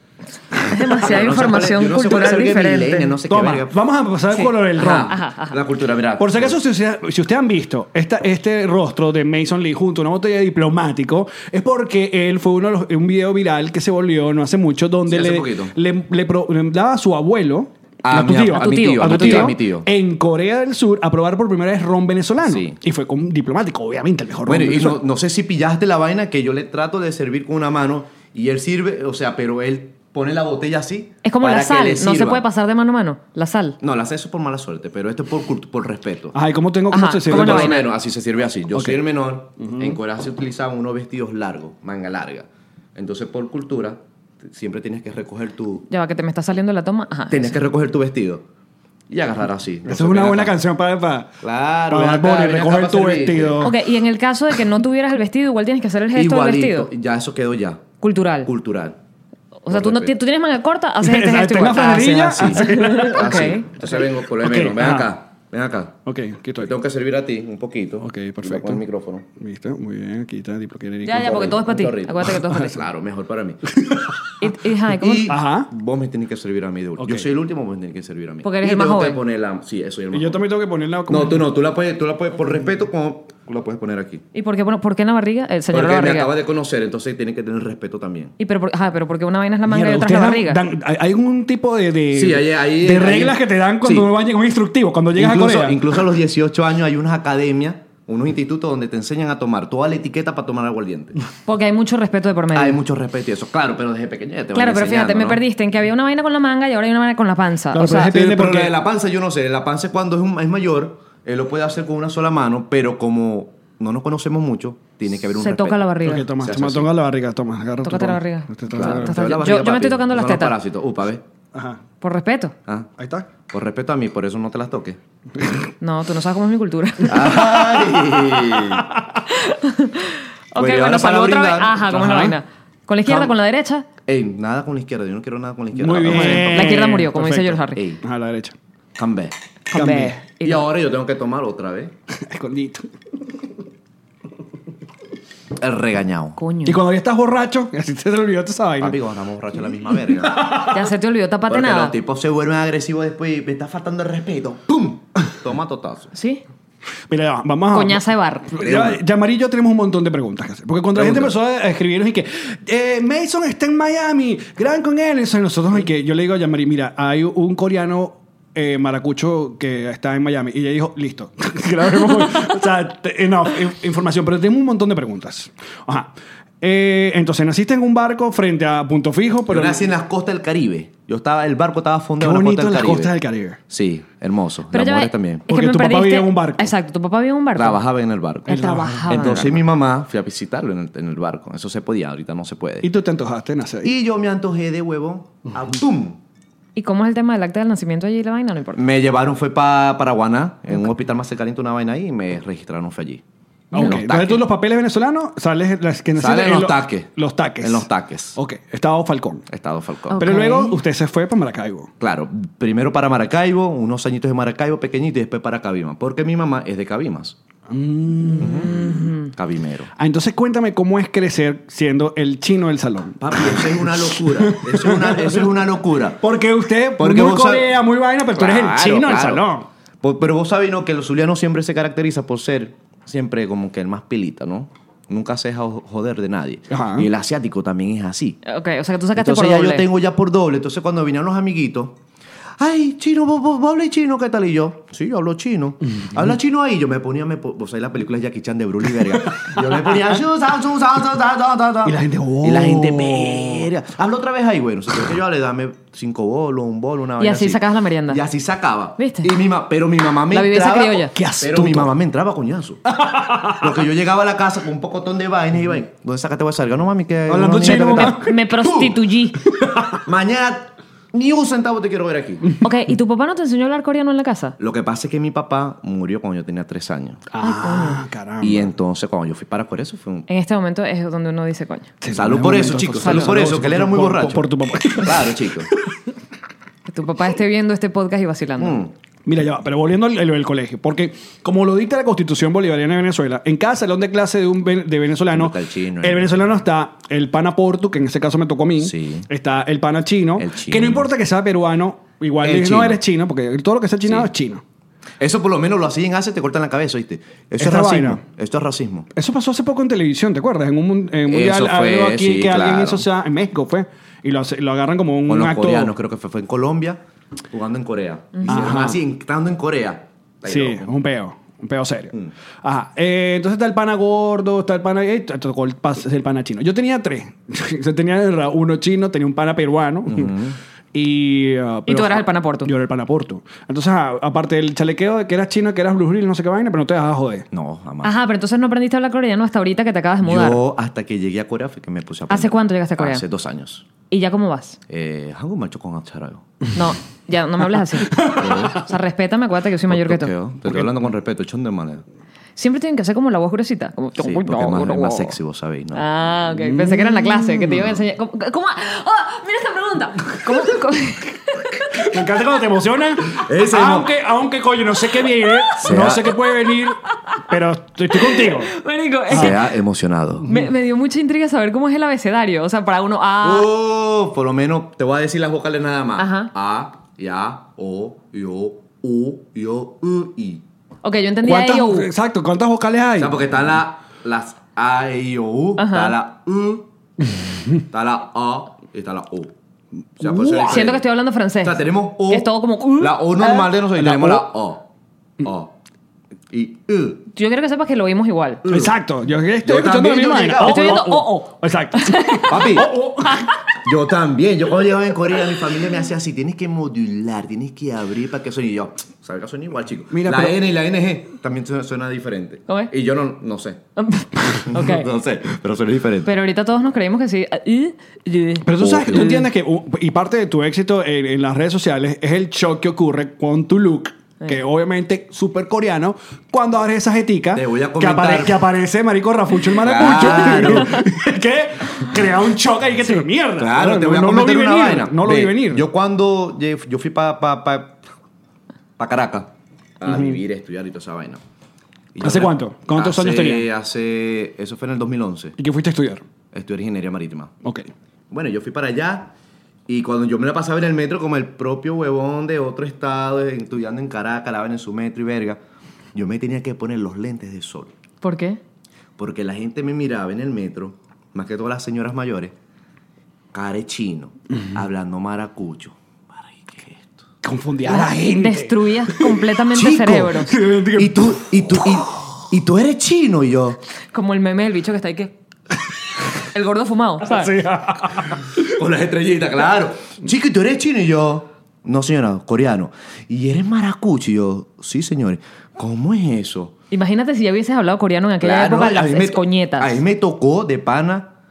Es demasiada Yo no sé cuál es- información yo no sé cuál es cultural el que diferente. milenio, no sé qué Toma, verga. vamos a pasar Sí. por lo del ron. Ajá, La cultura, mira. Por si acaso, si ustedes si usted han visto esta- este rostro de Mason Lee junto a una botella de diplomático, es porque él fue uno de los- un video viral que se volvió no hace mucho, donde Sí, hace le, poquito. le, le pro- le daba a su abuelo. A tu mi tío, ab- a mi tío, a a tu tu tío, tío. mi tío. En Corea del Sur, a probar por primera vez ron venezolano. Sí. Y fue con diplomático, obviamente, el mejor Bueno, ron y no, venezolano. no sé si pillaste la vaina que yo le trato de servir con una mano y él sirve, o sea, pero él pone la botella así. Es como para la que sal, le no se sirva. puede pasar de mano a mano. La sal. No, la hace eso por mala suerte, pero esto es por, cultu- por respeto. Ay, ¿cómo tengo cómo Ajá, se- se- ¿cómo Por la lo vaina? menos, así se sirve así. Yo Ok. soy el menor. En Corea se utilizaban unos vestidos largos, manga larga. Entonces, por cultura, t- siempre tienes que recoger tu, Ya va, que te me está saliendo la toma. Ajá. tienes que recoger tu vestido y agarrar así. Esa es una buena canción para, para, Claro, para ven Bad acá, Bunny, ven acá recoger para tu servirte. vestido. Ok, y en el caso de que no tuvieras el vestido, igual tienes que hacer el gesto del Igualito. vestido. Ya eso quedó ya. Cultural. Cultural. o sea, tú, no, ti- respeto. tú tienes manga corta, haces este Exacto, gesto en la igual. fra- franelilla, Hacen así. Así. Ok. Entonces vengo por lo Ok, menos. Ven ajá. acá. Ven acá. Ok, aquí Te estoy. tengo que servir a ti un poquito. Ok, Y voy a perfecto. poner el micrófono. Listo, muy bien, aquí está Diplo Kennedy. Ya, ya, porque todo es para ti. Un chorrito. Acuérdate que todo es para ti. Claro, mejor para mí. Y, y, ajá, ¿y cómo- Y Ajá. vos me tenés que servir a mí de último. Ok. Yo soy el último, vos me tenés que servir a mí. Porque eres Y el más tengo que joven. poner la- Sí, soy el más Y yo joven. también tengo que ponerla como... No, tú no. Tú la puedes, tú la puedes por respeto, como la puedes poner aquí. ¿Y por qué, bueno, por qué en la barriga? El señor de Porque la me barriga. acabas de conocer, entonces tienes que tener respeto también. Y pero, por- ajá, pero porque una vaina es la manga Mierda, y otra es la ustedes barriga. dan- dan- hay- hay un tipo de, de, Sí, ahí- ahí- de ahí- reglas que te dan cuando sí. no vas a un instructivo, cuando llegas incluso, a Corea. incluso a los 18 años hay unas academias, unos institutos donde te enseñan a tomar toda la etiqueta para tomar aguardiente. Porque hay mucho respeto de por medio. Hay mucho respeto y eso, claro, pero desde pequeña ya te van claro, pero enseñando, fíjate, me ¿no? perdiste en que había una vaina con la manga y ahora hay una vaina con la panza. Claro, o pero sea, es Sí, Depende pero porque- la de la panza yo no sé, la panza es cuando es, un- es mayor, él lo puede hacer con una sola mano, pero como no nos conocemos mucho, tiene que haber un se respeto. toca la barriga. Ok, toma, Se hace toma, así. toma la barriga, toma, agarra tu Tócate la palo. barriga. Este, Claro, toma, Estás- te veo la yo- barriga, yo me estoy papi, tocando son las los tetas. parásitos. Upa, ¿ves? Ajá, Por respeto. Ah, ahí está. por respeto a mí, por eso no te las toques. No, tú no sabes cómo es mi cultura. ¡Ay! ok, Bueno, y bueno, ahora salgo otra para vez. brindar. Ajá, ¿cómo es la Ajá. vaina? ¿Con la izquierda, Vamos. con la derecha? Ey, nada con la izquierda, yo no quiero nada con la izquierda. Muy Vamos a bien. ver, La izquierda murió, como dice Perfecto. George Harry. Ey, Ajá, a la derecha. cambé. Cambé. Y ahora yo tengo que tomar otra vez. Escondito. El regañado. Coño. Y cuando ya estás borracho, así te se le olvidó toda esa vaina. Papi, cuando estamos borrachos es la misma verga. Ya se te olvidó tapate Porque nada. los tipos se vuelven agresivos después y me está faltando el respeto. ¡Pum! Toma totazo. ¿Sí? Ah, Mira, ya va, vamos a... Coñaza de bar. Ya, ya Mari y yo tenemos un montón de preguntas que hacer. Porque cuando la gente empezó Pregunta. a escribirnos y que eh, Mason está en Miami, gran con él. Eso, y nosotros, y que yo le digo a Yamari, mira, hay un coreano eh, maracucho que está en Miami. Y ella dijo, listo. Grabemos. o sea, te- eh, no, eh, información, pero tenemos un montón de preguntas. Ajá. Eh, entonces, naciste en un barco frente a Punto Fijo, pero. Pero nací en las costas del Caribe. Yo estaba, el barco estaba a Qué fondo de las bonito costas del las Caribe. costas del Caribe. Sí, hermoso. Pero Las ya mujeres ve- también. es que Porque me tu papá perdiste- vivía en un barco. Exacto, tu papá vivía en un barco. Trabajaba en el barco. Él trabajaba. en el Entonces barco. mi mamá fui a visitarlo en el, en el barco. Eso se podía, ahorita no se puede. Y tú te antojaste de nacer ahí. Y yo me antojé de huevo. a- ¡Pum! ¿Y cómo es el tema del acta del nacimiento allí y la vaina? No importa. Me llevaron, fue para Paraguaná, en un hospital más cercano, una vaina ahí, y me registraron, fue allí. Ok, En los Entonces taques. tú los papeles venezolanos sales las que naciste Salen en los lo- taques. Los taques. En los taques. Ok, Estado Falcón. Estado Falcón. Ok. Pero luego usted se fue para Maracaibo. Claro, primero para Maracaibo, unos añitos de Maracaibo pequeñito y después para Cabima, porque mi mamá es de Cabimas. Ujú. Cabimero. Ah, entonces cuéntame cómo es crecer siendo el chino del salón. Papi, eso es una locura. Eso es una, eso es una locura. Porque usted, Porque muy vos sab- Corea, muy vaina, pero tú eres el Claro, chino del claro. salón. Po- pero vos sabés, ¿no? Que los zulianos siempre se caracteriza por ser siempre como que el más pilita, ¿no? Nunca se deja jo- joder de nadie. Ajá. Y el asiático también es así. Ok, o sea que tú sacaste Entonces por ya doble. yo tengo ya por doble. Entonces cuando vinieron los amiguitos, ay, chino, vos, vos- vos hablas chino, ¿qué tal? Y yo, sí, yo hablo chino. ¿Habla chino ahí? Yo me ponía, me, po- vos sabés la película de Jackie Chan de Broly, verga. Yo me ponía, "Shu, sa, su, sa, su, sa, sa, sa, sa". Y la gente, Y la "Oh". gente, verga. Habla otra vez ahí, bueno. Si quieres que yo hable, dame cinco bolos, un bolo, una Y vaina así sacabas la merienda. Y así sacaba. ¿Viste? Y mi ma- pero mi mamá me La viveza entraba- criolla. Qué Pero mi astuto. mamá me entraba a coñazo. Porque yo llegaba a la casa con un pocotón de vainas y iba, ¿dónde sacaste voy a salga? No, mami, que... Hablando no, chino. mira, ¿qué tal?". Me, me prostituyí. Mañana ni un centavo te quiero ver aquí. Uh. ok, ¿y tu papá no te enseñó a hablar coreano en la casa? Lo que pasa es que mi papá murió cuando yo tenía tres años. Ah, caramba. Y entonces cuando yo fui para Corea, eso fue un... En este momento es donde uno dice coño. Sí, Salud un por momento, eso, chicos. salud, Salud por salud, eso, que él era por- muy por- borracho. por tu papá. Claro, chicos. Que tu papá esté viendo este podcast y vacilando. Mm. Mira, ya va, pero volviendo al, al- al colegio, porque como lo dicta la Constitución Bolivariana de Venezuela, en cada salón de clase de un ven- de venezolano, Está el chino, el ¿eh? venezolano está el pana portu, que en ese caso me tocó a mí, Sí. está el pana chino, El que no chino. importa que sea peruano, igual El no chino. eres chino, porque todo lo que sea chinado Sí. es chino. Eso por lo menos lo hacían hace, te cortan la cabeza, ¿viste? Eso Esta es racismo. vaina. Esto es racismo. Eso pasó hace poco en televisión, ¿te acuerdas? En un, mun- en un Eso mundial, fue, algo aquí sí, que alguien claro. hizo, o sea, en México fue, y lo, hace- lo agarran como un Con los acto... coreanos, creo que fue, fue en Colombia, jugando en Corea. Hicieron Ajá. así, entrando en Corea. Ahí Mm. Sí, es loco. un peo. Un peo serio. Ajá. Eh, entonces está el pana gordo, está el pana. eh, t- tocó el, pas- el pana chino. Yo tenía tres. Yo tenía ra- uno chino, tenía un pana peruano. Y, ah, Y tú eras el pana porto. Yo era el pana porto. Entonces, a- aparte del chalequeo de que eras chino, que eras Blue no sé qué vaina, pero no te dejabas joder. No, jamás. Ajá, pero entonces no aprendiste a hablar coreano hasta ahorita que te acabas de mudar. Yo hasta que llegué a Corea fue que me puse a aprender. ¿Hace cuánto llegaste a Corea? Hace dos años. ¿Y ya cómo vas? Eh, Hangu macho con Acharayo. No, ya no me hables así. o sea, respétame, acuérdate que yo soy mayor que tú. Te estoy hablando con respeto, chon de manera. Siempre tienen que hacer como la voz gruesita. Como, Sí, porque es más, es más sexy, vos sabéis, ¿no? Ah, ok. Pensé que era en la clase, que te iban a enseñar. ¿Cómo? cómo- ¡Ah! mira esta pregunta! ¿Cómo, cómo- Me encanta cuando te emociona. Ese no. aunque, aunque, coño, no sé qué viene, no Será- sé qué puede venir, pero estoy, estoy contigo. Marico, es que Sea emocionado. me, me dio mucha intriga saber cómo es el abecedario. O sea, para uno, ah, Oh, por lo menos te voy a decir las vocales nada más. Ajá. A, ya, o, yo, u, yo, u, i. ok, yo entendía ¿Cuántas, IOU. exacto, ¿cuántas vocales O hay? sea, porque están la, las A, e, I, O, U, Ajá. está la U, está la A y está la O. O sea, por eso es Siento que diferente. estoy hablando francés. O sea, tenemos O. Que es todo como, uh, la O normal de nosotros. y la tenemos O. la O. O. Y U. Yo quiero que sepas que lo vimos igual. Exacto, yo estoy Yo escuchando la también, misma yo vaina. llegaba. Yo estoy viendo, oh, Exacto. Papi. Yo también. Yo cuando llegaba en Corea, mi familia me hacía así. Tienes que modular, tienes que abrir para que suene. Y yo, ¿sabes que suena igual, chicos? Mira, la pero- N y la NG también su- suena diferente. ¿Cómo es? Y yo no, no sé. ok. no sé, pero suena diferente. Pero ahorita todos nos creímos que sí. ah, uh, uh. Pero tú sabes que tú Ok. entiendes que, uh, y parte de tu éxito en, en las redes sociales es el shock que ocurre con tu look, que obviamente súper coreano, cuando abres esa jetica, Te voy a que, comentar. que aparece Marico Rafucho el maracucho, Claro. que crea un shock ahí que te mierda. Claro, No, te voy a no, no comentar lo vi una venir, vaina. No lo vi Ve, venir. Yo cuando lle- yo fui para pa, pa, pa Caracas a vivir, a estudiar y toda esa vaina. Y yo ¿Hace me- cuánto? ¿Cuántos años hace- tenías? Hace, eso fue en el 2011. ¿Y que fuiste a estudiar? Estudié ingeniería marítima. Ok. Bueno, yo fui para allá y cuando yo me la pasaba en el metro como el propio huevón de otro estado, eh, estudiando en Caracas, la van en su metro y verga, yo me tenía que poner los lentes de sol. ¿Por qué? Porque la gente me miraba en el metro, más que todas las señoras mayores, care chino, hablando maracucho. Ay, ¿qué es esto? Confundí a la gente. Destruías completamente el Chico, cerebro. Y tú, y tú, y, y tú eres chino y yo. Como el meme del bicho que está ahí que. El gordo fumado, ¿sabes? Sí. Con las estrellitas, claro. Chico, ¿y tú eres chino? Y yo, no señora, coreano. ¿Y eres maracucho? Y yo, sí señores. ¿Cómo es eso? Imagínate si ya hubieses hablado coreano en aquella época, a las mí me- escoñetas. A mí me tocó de pana